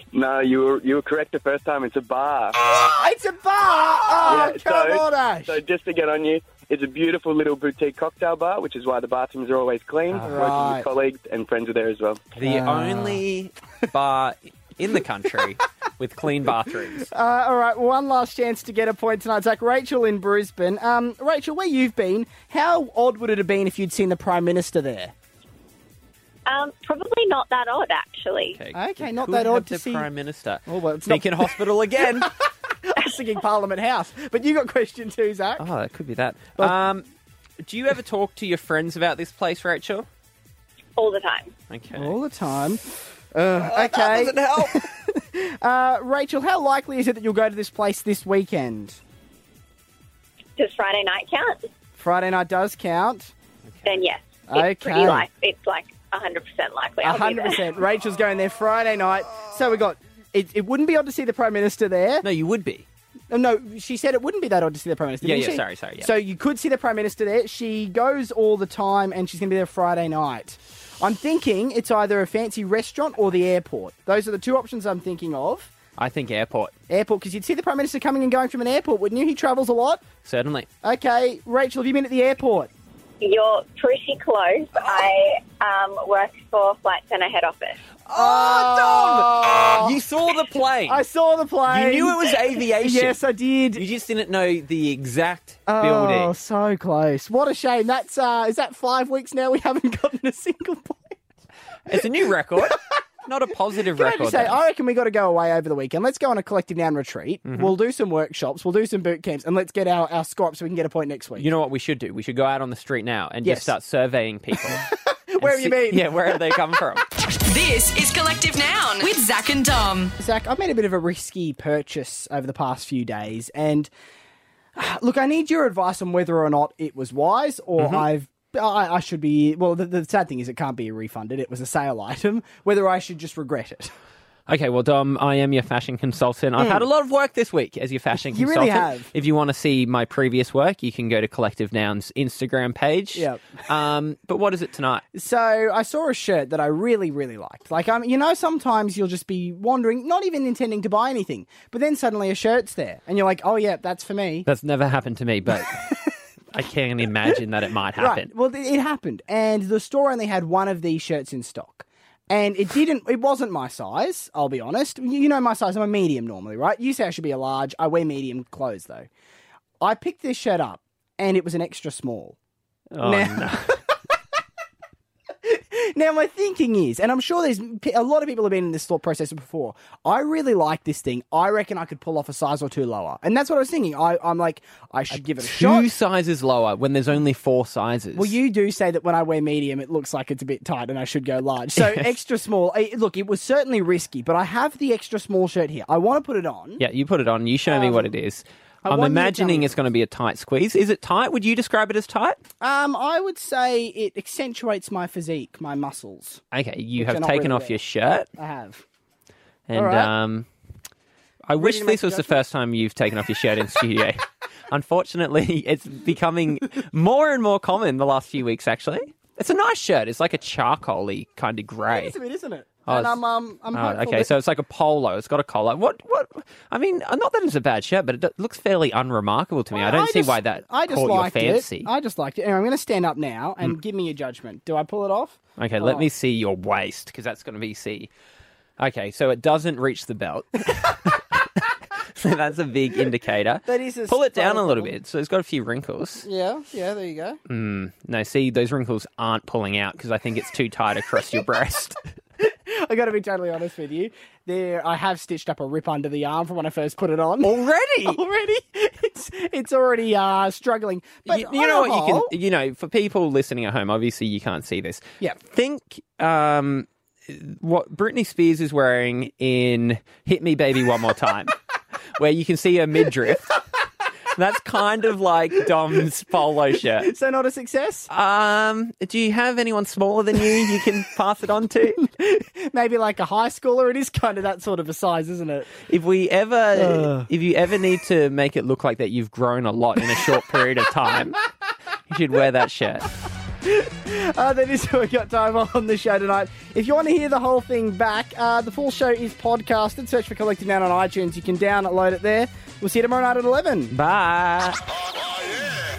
No, you were you were correct the first time. It's a bar. It's a bar. Oh, Yeah, come so, on, Ash. So just to get on you, it's a beautiful little boutique cocktail bar, which is why the bathrooms are always clean. Working right. with colleagues and friends are there as well. The Ah. only bar in the country with clean bathrooms. Uh, all right, one last chance to get a point tonight, Zach. Rachel in Brisbane. Um, Rachel, where you've been? How odd would it have been if you'd seen the Prime Minister there? Um, probably not that odd, actually. Okay, not Who that had odd the to see. prime minister. Oh well, it's Thinking hospital again. I was thinking Parliament House, but you got question two, Zach. Oh, that could be that. Um, do you ever talk to your friends about this place, Rachel? All the time. Okay. All the time. Ugh, Uh, okay. doesn't help. uh, Rachel, how likely is it that you'll go to this place this weekend? Does Friday night count? Friday night does count. Then yes. It's Okay. Okay. pretty like it's like hundred percent likely. I'll be hundred there. percent. Rachel's going there Friday night. So we got. It, it wouldn't be odd to see the prime minister there. No, you would be. Oh, No, she said it wouldn't be that odd to see the prime minister. Yeah, didn't yeah, she? sorry, sorry, yeah. So you could see the prime minister there. She goes all the time, and she's going to be there Friday night. I'm thinking it's either a fancy restaurant or the airport. Those are the two options I'm thinking of. I think airport. Airport, because you'd see the prime minister coming and going from an airport, wouldn't you? He travels a lot. Certainly. Okay, Rachel, have you been at the airport? You're pretty close. I um, work for Flight Centre head office. Oh, Dom! You saw the plane. I saw the plane. You knew it was aviation. yes, I did. You just didn't know the exact Oh, building. so close. What a shame. That's uh, is that five weeks now we haven't gotten a single point. It's a new record. Not a positive Can I record. just say, though. I reckon we got to go away over the weekend. Let's go on a collective noun retreat. Mhm. We'll do some workshops. We'll do some boot camps, and let's get our our score up so we can get a point next week. You know what we should do? We should go out on the street now and Yes. just start surveying people. Where have you been? yeah, where have they come from? This is Collective Noun with Zach and Dom. Zach, I've made a bit of a risky purchase over the past few days, and look, I need your advice on whether or not it was wise or Mhm. I've. I, I should be. Well, the, the sad thing is, it can't be refunded. It was a sale item. Whether I should just regret it. Okay, well, Dom, I am your fashion consultant. I've Mm. had a lot of work this week as your fashion You really consultant. have. If you want to see my previous work, you can go to Collective Noun's Instagram page. Yep. Um, but what is it tonight? So I saw a shirt that I really, really liked. Like, um, you know, sometimes you'll just be wandering, not even intending to buy anything, but then suddenly a shirt's there, and you're like, "Oh yeah, that's for me." That's never happened to me, but I can't imagine that it might happen. Right. Well, it it happened, and the store only had one of these shirts in stock. and it didn't. It wasn't my size. I'll be honest. You, you know my size. I'm a medium normally, right? You say I should be a large. I wear medium clothes though. I picked this shirt up, and it was an extra small. Oh, no. Now, my thinking is, and I'm sure there's p- a lot of people have been in this thought process before. I really like this thing. I reckon I could pull off a size or two lower, and that's what I was thinking. I, I'm like, I should give it a shot. Two sizes lower when there's only four sizes. Well, you do say that when I wear medium, it looks like it's a bit tight, and I should go large. So Yes. extra small. eh, Look, it was certainly risky, but I have the extra small shirt here. I want to put it on. Yeah, you put it on. You show me what it is. I I'm want you to tell imagining me. it's going to be a tight squeeze. Is it tight? Would you describe it as tight? Um, I would say it accentuates my physique, my muscles. Okay, you Which have are not taken really off there. your shirt, I have. and Alright. um, I wish to this make a was the first time you've taken off your shirt in studio. Unfortunately, it's becoming more and more common the last few weeks. Actually, it's a nice shirt. It's like a charcoaly kind of grey. It's a bit, isn't it? Oh, and it's- I'm, um, I'm Oh, hopeful okay, that- so it's like a polo. It's got a collar. What? What? I mean, uh, not that it's a bad shirt, but it do- looks fairly unremarkable to me. I don't see just- why that I just caught your liked fancy. Hmm. it. I just liked it. Anyway, I'm going to stand up now and give me your judgment. Do I pull it off? Okay, let Oh. me see your waist because that's going to be see. Okay, so it doesn't reach the belt. so that's a big indicator. That is a Pull it down a struggle. little bit. So it's got a few wrinkles. Yeah, yeah. There you go. Mm, no, see, those wrinkles aren't pulling out because I think it's too tight across your breast. I got to be totally honest with you. There, I have stitched up a rip under the arm from when I first put it on. Already, already, it's it's already uh, struggling. But you, you on know the what? You whole- can, you know, for people listening at home, obviously you can't see this. Yeah. Think um, what Britney Spears is wearing in "Hit Me, Baby, One More Time," where you can see her midriff. That's kind of like Dom's polo shirt. So not a success. Um, do you have anyone smaller than you you can pass it on to? Maybe like a high schooler. It is kind of that sort of a size, isn't it? If we ever, Uh. if you ever need to make it look like that you've grown a lot in a short period of time, you should wear that shirt. uh, that is all we got time on the show tonight. If you want to hear the whole thing back, uh, the full show is podcasted. Search for Collective Noun on iTunes. You can download it there. We'll see you tomorrow night at 11. Bye.